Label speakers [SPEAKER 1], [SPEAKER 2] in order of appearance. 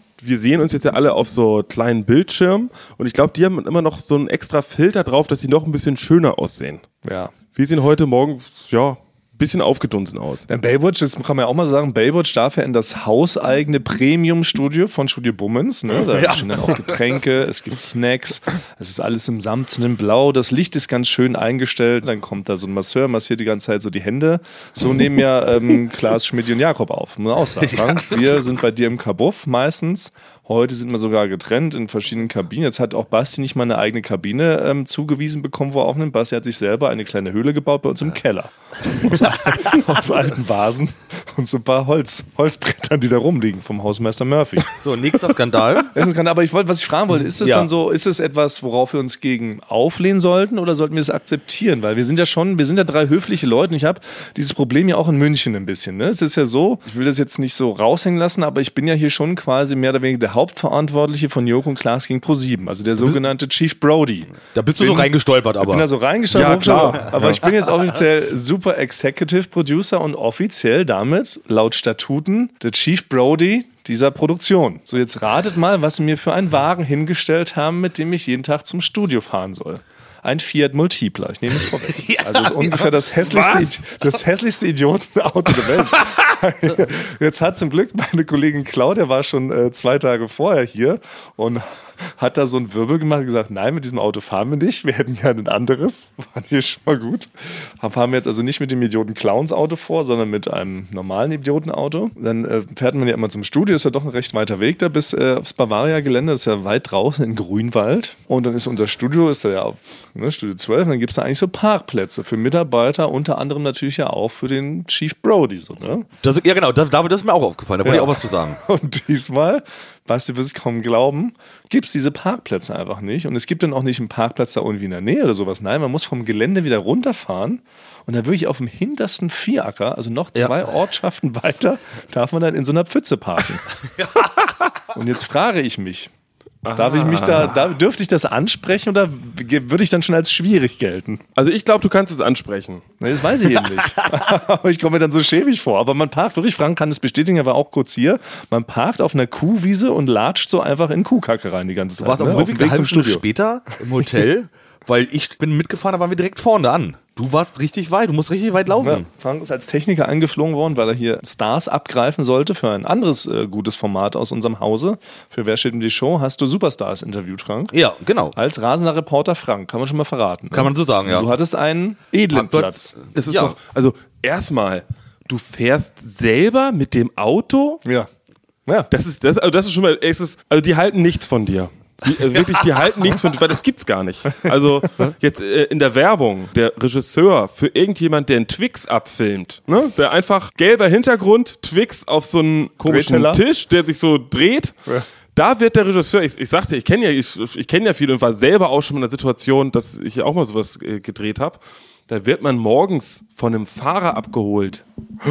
[SPEAKER 1] wir sehen uns jetzt ja alle auf so kleinen Bildschirmen und ich glaube, die haben immer noch so einen extra Filter drauf, dass die noch ein bisschen schöner aussehen.
[SPEAKER 2] Ja.
[SPEAKER 1] Wir sehen heute Morgen, ja, ein bisschen aufgedunsen aus.
[SPEAKER 2] Denn Baywatch, das kann man ja auch mal sagen, Baywatch darf ja in das hauseigene Premium-Studio von Studio Bummens. Ne? Da stehen dann auch Getränke, es gibt Snacks, es ist alles im samtenen Blau, das Licht ist ganz schön eingestellt, dann kommt da so ein Masseur, massiert die ganze Zeit so die Hände. So nehmen ja ähm, Klaas, Schmidt und Jakob auf, muss man auch sagen. Wir sind bei dir im Kabuff meistens. Heute sind wir sogar getrennt in verschiedenen Kabinen. Jetzt hat auch Basti nicht mal eine eigene Kabine ähm, zugewiesen bekommen, wo er aufnimmt. Basti hat sich selber eine kleine Höhle gebaut bei uns im Keller aus alten Vasen und so ein paar Holz, Holzbrettern, die da rumliegen vom Hausmeister Murphy.
[SPEAKER 3] So, nächster Skandal.
[SPEAKER 2] Das ist ein Skandal, aber ich wollte, was ich fragen wollte, ist es
[SPEAKER 3] Ja.
[SPEAKER 2] dann so, ist es etwas, worauf wir uns gegen auflehnen sollten oder sollten wir es akzeptieren? Weil wir sind ja schon, wir sind ja drei höfliche Leute und ich habe dieses Problem ja auch in München ein bisschen. Ne? Es ist ja so, ich will das jetzt nicht so raushängen lassen, aber ich bin ja hier schon quasi mehr oder weniger der Hauptverantwortliche von Joko und Klaas gegen Pro7, also der sogenannte Chief Brody.
[SPEAKER 3] Da bist du so
[SPEAKER 2] Bin-
[SPEAKER 3] reingestolpert,
[SPEAKER 2] Ich bin da
[SPEAKER 3] aber.
[SPEAKER 2] so reingestanden.
[SPEAKER 1] Ja, klar.
[SPEAKER 2] Aber ich bin jetzt offiziell Super Executive Producer und offiziell damit laut Statuten der Chief Brody dieser Produktion. So, jetzt ratet mal, was sie mir für einen Wagen hingestellt haben, mit dem ich jeden Tag zum Studio fahren soll. Ein Fiat Multipla, ich nehme es vorweg. also das ist ungefähr das hässlichste,
[SPEAKER 1] Was?
[SPEAKER 2] Idi- das hässlichste Idiotenauto der Welt. Jetzt hat zum Glück meine Kollegin Claudia war schon äh, zwei Tage vorher hier und hat da so einen Wirbel gemacht und gesagt, nein, mit diesem Auto fahren wir nicht, wir hätten gerne ein anderes. War hier schon mal gut. Da fahren wir jetzt also nicht mit dem Idioten Clowns Auto vor, sondern mit einem normalen Idiotenauto. Dann äh, fährt man ja immer zum Studio, ist ja doch ein recht weiter Weg da bis äh, aufs Bavaria-Gelände, das ist ja weit draußen in Grünwald. Und dann ist unser Studio, ist da ja auf ne, Studio 12, und dann gibt es da eigentlich so Parkplätze für Mitarbeiter, unter anderem natürlich ja auch für den Chief Brody. So, ne?
[SPEAKER 3] Das, ja, genau, das, David, das ist mir auch aufgefallen. Da wollte
[SPEAKER 2] Ja.
[SPEAKER 3] ich auch was zu sagen.
[SPEAKER 2] Und diesmal, weißt du, wirst es kaum glauben, gibt es diese Parkplätze einfach nicht. Und es gibt dann auch nicht einen Parkplatz da irgendwie in der Nähe oder sowas. Nein, man muss vom Gelände wieder runterfahren. Und dann wirklich auf dem hintersten Vieracker, also noch
[SPEAKER 3] Ja.
[SPEAKER 2] zwei Ortschaften weiter, darf man dann in so einer Pfütze parken. Und jetzt frage ich mich, darf ich mich da, da, dürfte ich das ansprechen oder ge- würde ich dann schon als schwierig gelten?
[SPEAKER 1] Also ich glaube, du kannst es ansprechen.
[SPEAKER 2] Ne, Das weiß ich eben nicht. Aber ich komme mir dann so schäbig vor. Aber man parkt wirklich, Frank kann es bestätigen, er war auch kurz hier. Man parkt auf einer Kuhwiese und latscht so einfach in Kuhkacke rein die ganze Zeit.
[SPEAKER 3] Du warst auf
[SPEAKER 2] ne?
[SPEAKER 3] dem Rückweg eine halbe Stunde später im Hotel, weil ich bin mitgefahren, da waren wir direkt vorne an. Du warst richtig weit, du musst richtig weit laufen.
[SPEAKER 2] Ja, Frank ist als Techniker eingeflogen worden, weil er hier Stars abgreifen sollte für ein anderes äh, gutes Format aus unserem Hause. Für Wer steht in die Show hast du Superstars interviewt, Frank.
[SPEAKER 3] Ja, genau.
[SPEAKER 2] Als rasender Reporter Frank, kann man schon mal verraten. ne?
[SPEAKER 3] Kann man so sagen, ja.
[SPEAKER 2] Du hattest einen edlen Platz.
[SPEAKER 1] Das ist
[SPEAKER 3] Ja.
[SPEAKER 1] doch, also erstmal, du fährst selber mit dem Auto.
[SPEAKER 2] Ja. ja.
[SPEAKER 1] Das ist, das, also das ist schon mal, es ist, also die halten nichts von dir. Sie, also wirklich, die halten nichts von dir, weil das gibt's gar nicht. Also jetzt äh, in der Werbung, der Regisseur für irgendjemand, der einen Twix abfilmt, ne? der einfach gelber Hintergrund, Twix auf so einen komischen
[SPEAKER 2] Drehteller.
[SPEAKER 1] Tisch, der sich so dreht. Da wird der Regisseur, ich, ich sagte, ich kenne ja, ich, ich kenne ja viele und war selber auch schon in der Situation, dass ich ja auch mal sowas äh, gedreht habe. Da wird man morgens von einem Fahrer abgeholt.